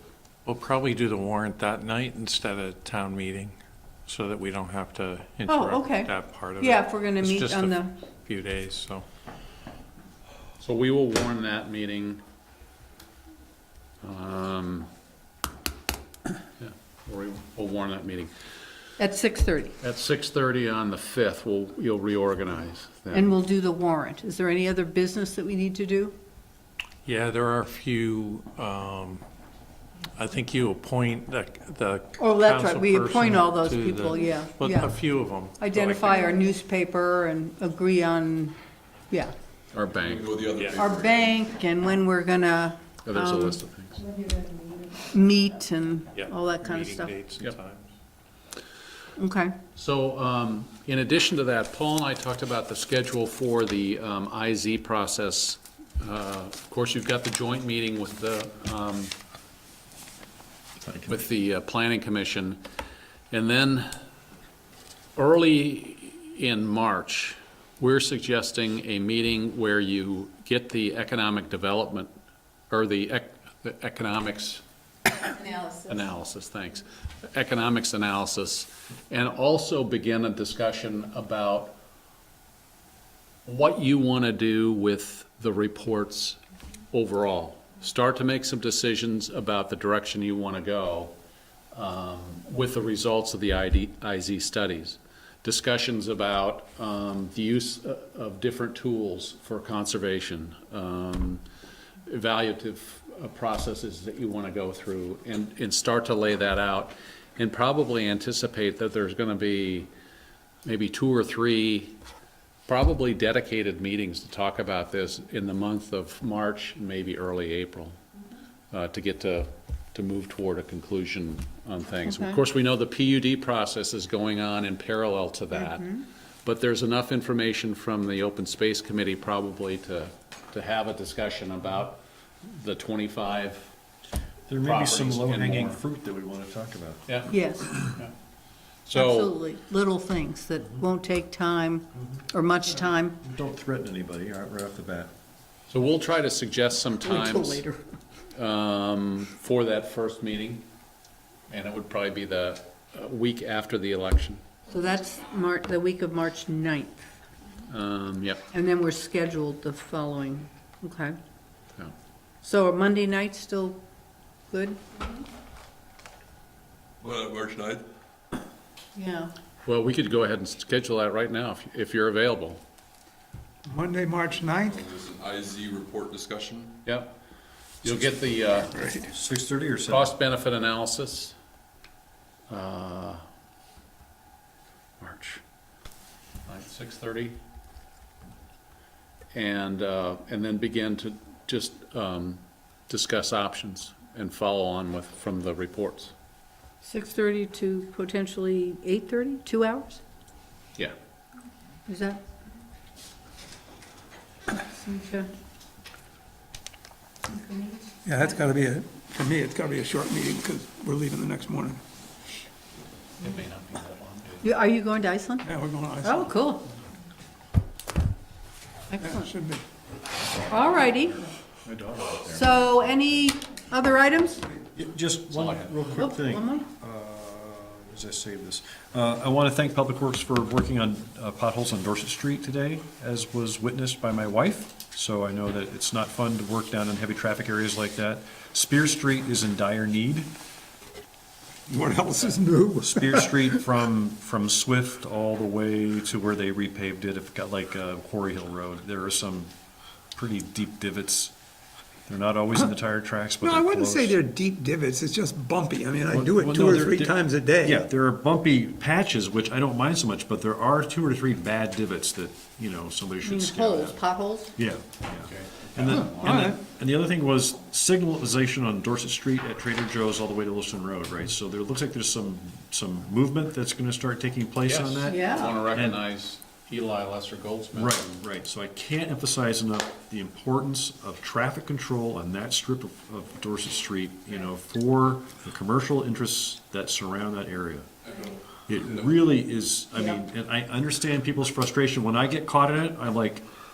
We'll probably do the warrant that night instead of town meeting, so that we don't have to Oh, okay. interrupt that part of it. Yeah, if we're gonna It's meet just on a the- Few days, so. so we will warn that meeting. Um, yeah, we- We'll warn that meeting. At 6:30, At 6:30 on the 5th, we'll, you'll reorganize and then. we'll do the warrant. Is there any other business that we need to do? Yeah, there are a few, um, I think you appoint the, the. Oh, that's right, we council appoint person all those to the- people, yeah, But yeah. a few of them. Oh, Identify our newspaper and agree on, yeah, Our bank, Go the other Yeah. way. our bank and when we're gonna Oh, Um, there's a list of things. meet and Yeah, all that kind of stuff. Meeting dates Yep. and times. Okay, So um, in addition to that, Paul and I talked about the schedule for the um, IZ process. Uh, Of course, you've got the joint meeting with the um, with the uh, Planning Commission. And then, early in March, we're suggesting a meeting where you get the economic development, or the ec- the economics. Analysis. Analysis, thanks. Economics analysis, and also begin a discussion about what you want to do with the reports overall. Start to make some decisions about the direction you want to go um, with the results of the ID IZ studies. Discussions about um, the use o- of different tools for conservation, um, evaluative uh, processes that you want to go through, and, and start to lay that out, and probably anticipate that there's going to be maybe two or three probably dedicated meetings to talk about this in the month of March, maybe early April, uh, to get to, to move toward a conclusion on things. Of Okay. course, we know the PUD process is going on in parallel to that, but there's enough information from the Open Space Committee probably to, to have a discussion about the 25, There may be some properties and low-hanging more. fruit that we want to talk about. yeah? yes, So, absolutely. Little things that won't take time or much time Don't threaten anybody right right off the bat. so we'll try to suggest some until times. later. um, for that first meeting, and it would probably be the uh, week after the election. So that's Mar, the week of March 9th, Um, Yep. and then we're scheduled the following, okay? so. So are Monday nights still good? Well, March ninth, Yeah. Well, we could go ahead and schedule that right now if- if you're available. Monday, March 9th? there's an IZ report discussion. Yep. You'll get the uh, Six-thirty or seven? cost benefit analysis. uh, March, like 6:30. And, uh, and then begin to just um, discuss options and follow on with, from the reports. 6:30 to potentially 8:30, two hours? Yeah. Is that? Seems to- Yeah, that's gotta be a, for me, it's gotta be a short meeting, because we're leaving the next morning. It may not be that long. You- Are you going to Iceland? Yeah, we're going to Oh, Iceland. cool. Yeah, it Excellent. should be. All righty. So any other items? Yeah, Just one real quick Oh, thing. one more? uh, As I save this, Uh, I want to thank Public Works for working on uh, potholes on Dorset Street today, as was witnessed by my wife. So I know that it's not fun to work down in heavy traffic areas like that. Spear Street is in dire need. What else is new? Spear Street from, from Swift all the way to where they repaved it, if got like uh, Quarry Hill Road, there are some pretty deep divots. They're not always in the tire tracks, but No, they're I wouldn't say close. they're deep divots, it's just bumpy. I mean, I Well- do well, it two no, or they're- three they're- times a day. Yeah, there are bumpy patches, which I don't mind so much, but there are two or three bad divots that, you know, somebody I mean, should scout holes, out. potholes? Yeah, yeah. And then, and alright. then, and the other thing was signalization on Dorset Street at Trader Joe's all the way to Lewiston Road, right? So there looks like there's some, some movement that's gonna start taking place on that. Yeah. Want to recognize Eli Lesser Goldsmith. Right, right, so I can't emphasize enough the importance of traffic control on that strip of, of Dorset Street, you know, for the commercial interests that surround that area. It really is, I mean, and I understand people's frustration, when I get caught in it, I'm like,